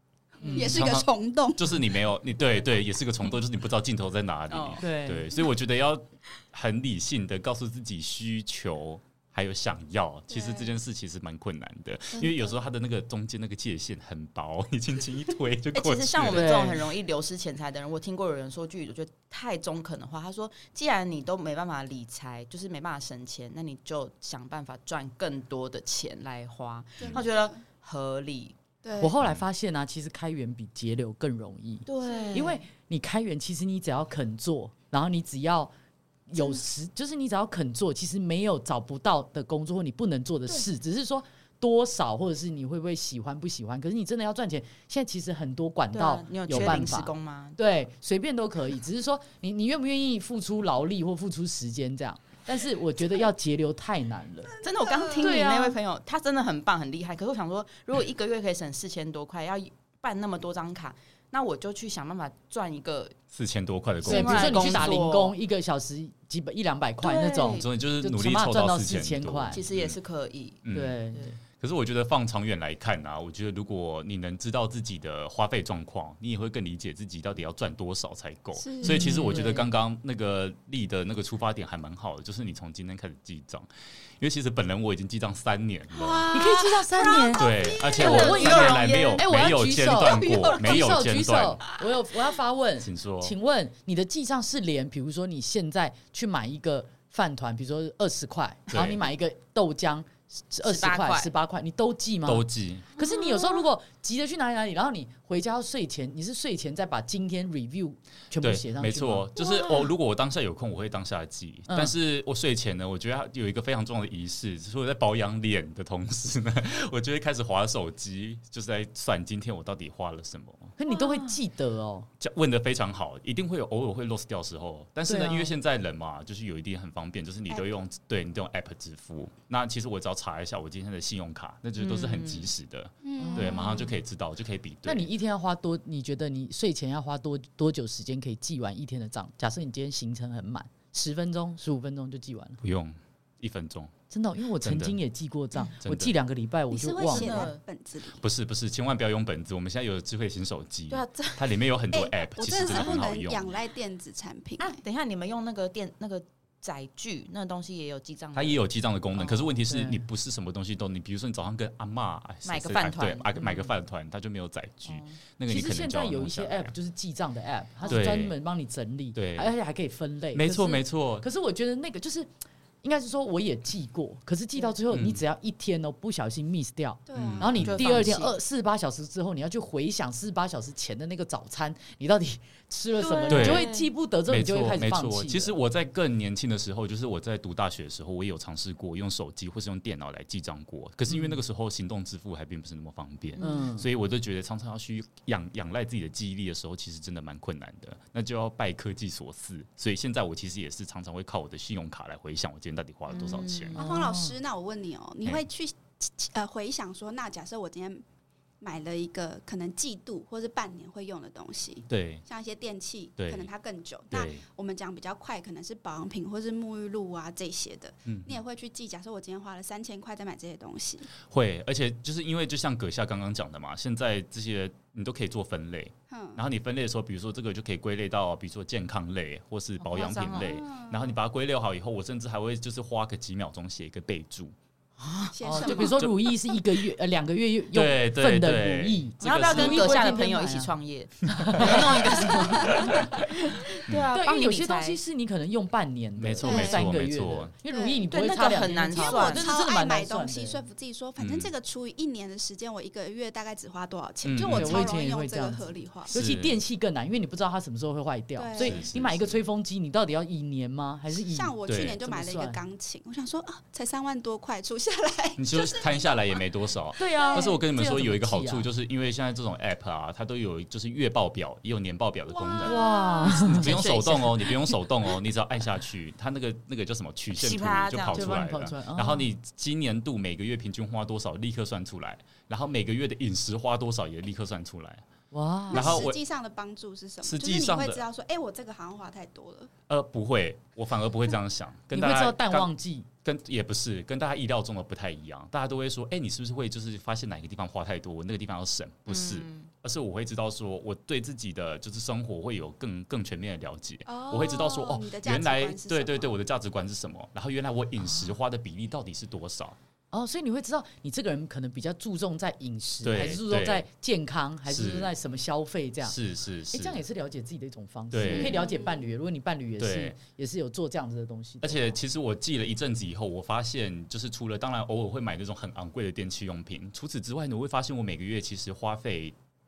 也是一嗯个常常冲动。就是你没有你对对，也是个冲动，就是你不知道尽头在哪里。哦对，对，所以我觉得要很理性的告诉自己需求。还有想要，其实对这件事其实蛮困难的，真因为的有时候它的那个中间那个界限很薄， 你轻轻一推就哎、过去了。其实像我们对这种很容易流失钱财的人，我听过有人说句我觉得太中肯的话，他说：“既然你都没办法理财，就是没办法省钱，那你就想办法赚更多的钱来花。”真他的觉得合理，对，我后来发现啊，其实开源比节流更容易。对因为你开源，其实你只要肯做，然后你只要有时，就是你只要肯做，其实没有找不到的工作或你不能做的事，只是说多少，或者是你会不会喜欢不喜欢。可是你真的要赚钱，现在其实很多管对道啊，你有有缺办临时法。工吗？对，随便都可以，只是说你你愿不愿意付出劳力或付出时间这样。但是我觉得要节流太难了，真的，我刚听你对啊那位朋友，他真的很棒，很厉害。可是我想说，如果一个月可以省四千多块，要办那么多张卡，那我就去想办法赚一个。四千多块的工对，是比作如吗，说你去打零工作工，一个小时几百一两百块那对种，总之就是努就力起码凑赚到四4000块其实也是可以，嗯对，对可是我觉得放长远来看啊，我觉得如果你能知道自己的花费状况，你也会更理解自己到底要赚多少才够。是所以其实我觉得对刚刚那个丽的那个出发点还蛮好的，就是你从今天开始记账，因为其实本人我已经记账三年了。你可以记到三年。对，而且哎我我问一三个年来没有哎我 要没有举间手断举过，手没举有手间举断手，，我有我要发问，请说。请问你的记账是连，比如说你现在去买一个饭团，比如说二十块，对然后你买一个豆浆二十18块、块十八块，你都记吗？都记，可是你有时候如果急着去哪里哪里，然后你回家要睡前，你是睡前再把今天 review 全部对写上去吗，没错，就是我如果我当下有空，我会当下记。嗯但是我睡前呢，我觉得它有一个非常重要的仪式，就是我在保养脸的同时呢， 我就会开始划手机，就是在算今天我到底花了什么。可你都会记得哦。这问的非常好，一定会有偶尔会 lost 掉时候，但是呢，对啊因为现在人嘛，就是有一点很方便，就是你都用对你都用 app 支付。那其实我只要查一下我今天的信用卡，那就是都是很及时的，嗯对，马上就可以知道，就可以比对。那你一天要花多？你觉得你睡前要花多多久时间可以记完一天的账？假设你今天行程很满，十分钟、十五分钟就记完了。不用一分钟。真的哦、因为我曾真的嗯经也记过账，真的我记两个礼拜嗯我你就是会忘写在了。了本子里。不是不是，千万不要用本子。我们现在有智慧型手机，对啊，这它里面有很多哎 app，、我其实真的真的是不很好能用。啊仰赖电子产品哎啊，等一下，你们用那个电那个载具那东西也有记账，它也有记账的功能，哦可是问题是对你不是什么东西都，你比如说你早上跟阿啊妈买个饭团对，买个嗯买个饭团，它就没有载具，哦那个其你实可现能就在要有一弄些下来 app 就是记账的 app，它是对专门帮你整理，对而且还可以分类。没错可是没错，可是我觉得那个就是，应该是说我也记过，可是记到最后，嗯你只要一天哦不小心 miss 掉，对啊嗯然后你就会第二天放弃二四十八小时之后，你要去回想四十八小时前的那个早餐，你到底吃了什么，对你就会记不得，之后没你就会错开始没放弃错。了。其实我在更年轻的时候，就是我在读大学的时候，我也有尝试过用手机或是用电脑来记账过，可是因为那个时候行动支付还并不是那么方便。嗯，所以我就觉得常常要去仰仰赖自己的记忆力的时候，其实真的蛮困难的。那就要拜科技所赐，所以现在我其实也是常常会靠我的信用卡来回想我今天到底花了多少钱。啊，嗯方老师，那我问你哦，你哎会去呃回想说，那假设我今天买了一个可能季度或是半年会用的东西，对像一些电器，对可能它更久。那对，我们讲比较快，可能是保养品或是沐浴露啊这些的，嗯你也会去记。假设我今天花了三千块在买这些东西，会，而且就是因为就像阁下刚刚讲的嘛，现在这些你都可以做分类，哼，然后你分类的时候，比如说这个就可以归类到，比如说健康类或是保养品类，嗯然后你把它归类好以后，我甚至还会就是花个几秒钟写一个备注，写哦什，就么？比如说如意是一个月呃两个月用对对份的如对，意，你要不要这个跟是阁下的朋友一起啊 创业？你要弄一个什么？对啊，对，因帮为你有理些东财西是你可能用半年的，没错对没三错个没月的错，因为如意你不对会那差个两很天难就因差为算哇我这是超真的爱蛮买难算东的西，说服自己说，反正嗯这个除以一年的时间，我一个月大概只花多少嗯钱？就我对我超以前容易也用会这这个样子合理化。尤其是电器更难，因为你不知道它什么时候会坏掉，对所以是是你买一个是吹风机，你到底要以年吗？还是以像我去对年就怎么买了一个算钢琴，我想说啊，才三万多块，除下 来你就是摊下来也没多少。对啊？但是我跟你们这说，要怎么有一个好记啊处，就是因为现在这种 app 啊，它都有就是月报表，也有年报表的功能。哇，你不 用手动哦，你不用手动哦，你只要按下去，它那个那个叫什么曲线图噼啪就这样跑就出帮来你跑出来了哦。然后你今年度每个月平均花多少，立刻算出来。然后每个月的饮食花多少也立刻算出来。哇，然后实我际上的帮助是什么？实就际是你上会的知道说，哎、我这个好像花太多了。呃，不会，我反而不会这样想。跟你大会家知道淡刚旺季，跟也不是跟大家意料中的不太一样，大家都会说，哎、你是不是会就是发现哪个地方花太多，我那个地方要省？不是，嗯而是我会知道说，我对自己的就是生活会有更更全面的了解。哦我会知道说，哦你的，价值原来观是对什对么对，我的价值观是什么？然后原来我饮食花的比例到底是多少？嗯哦，所以你会知道你这个人可能比较注重在饮食，对还是注重对在健康，还是是注重在什么消费啊这样。是是哎，是这。样也是了解自己的一种方式，对你可以了解伴侣。如果你伴侣也是对也是有做这样子的东西而的话，且其实我记了一阵子以后，我发现就是除了当然偶尔会买那种很昂贵的电器用品，除此之外呢，我会发现我每个月其实花费